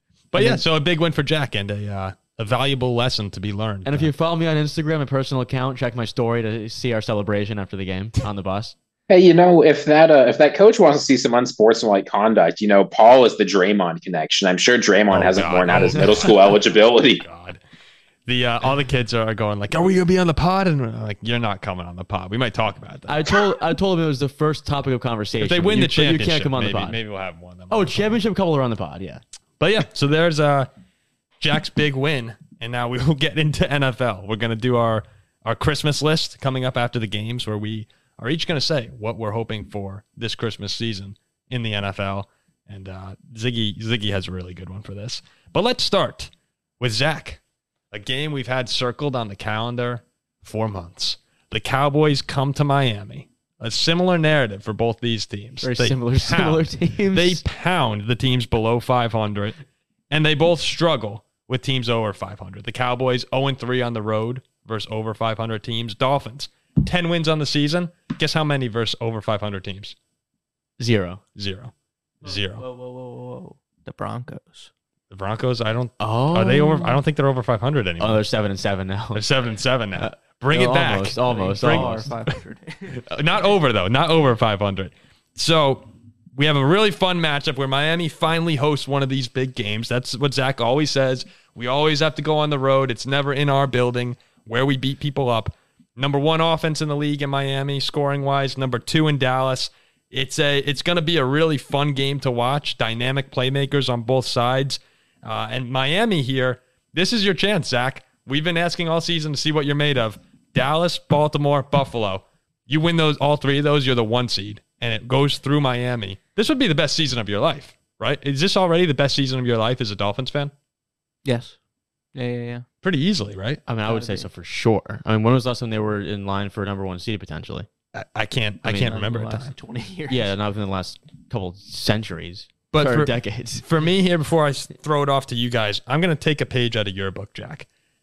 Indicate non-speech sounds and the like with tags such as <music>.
But yeah, so a big win for Jack and a uh, a valuable lesson to be learned. Uh, And if <laughs> you follow me on Instagram, my personal account, check my story to see our celebration after the game on the bus. <laughs> Hey, you know, if that uh, if that coach wants to see some unsportsmanlike conduct, you know, Paul is the Draymond connection. I'm sure Draymond Oh, hasn't God, worn out no. his middle <laughs> school eligibility. God. The uh, all the kids are going like, "Are we gonna be on the pod?" And we're like, "You're not coming on the pod. We might talk about that." I told, I told him it was the first topic of conversation. if they win You- the but championship, you can't come on maybe, the pod. maybe we'll have one. of them Oh, on the pod. championship couple are on the pod. Yeah. But yeah, so there's uh Jack's big win, and now we <laughs> will get into NFL. We're gonna do our our Christmas list coming up after the games, where we are each gonna say what we're hoping for this Christmas season in the NFL. And uh, Ziggy Ziggy has a really good one for this. But let's start with Zach, a game we've had circled on the calendar for months. The Cowboys come to Miami. A similar narrative for both these teams. Very They similar, <laughs> pound similar teams. they pound the teams below 500 and they both struggle with teams over 500 the cowboys 0-3 on the road versus over 500 teams dolphins 10 wins on the season guess how many versus over 500 teams zero. zero Whoa, zero Whoa, whoa, whoa, whoa, whoa. The Broncos. the broncos i don't Oh, are they over i don't think they're over 500 Oh, anymore they're seven and <laughs> seven now. they're 7 and 7 now bring it back Almost, almost, Bring- Or <laughs> almost. 500. Uh, not over though, not over 500. So we have a really fun matchup where Miami finally hosts one of these big games. That's what Zach always says. We always have to go on the road. It's never in our building where we beat people up. Number one offense in the league in Miami, scoring wise. Number two in Dallas. It's a it's going to be a really fun game to watch. Dynamic playmakers on both sides, uh, and Miami here. This is your chance, Zach. We've been asking all season to see what you're made of. Dallas, Baltimore, Buffalo. You win those all three of those, you're the one seed, and it goes through Miami. This would be the best season of your life, right? Is this already the best season of your life as a Dolphins fan? yes. Yeah, yeah, yeah. Pretty easily, right? I mean, I would say so for sure. I mean, when was the last time they were in line for a number one seed potentially? I, I can't, I, mean, can't Not in remember the a last time. 20 <laughs> years. Yeah, not within the last couple centuries, But or for, decades. for me here, before I s- throw it off to you guys, I'm going to take a page out of your book, Jack.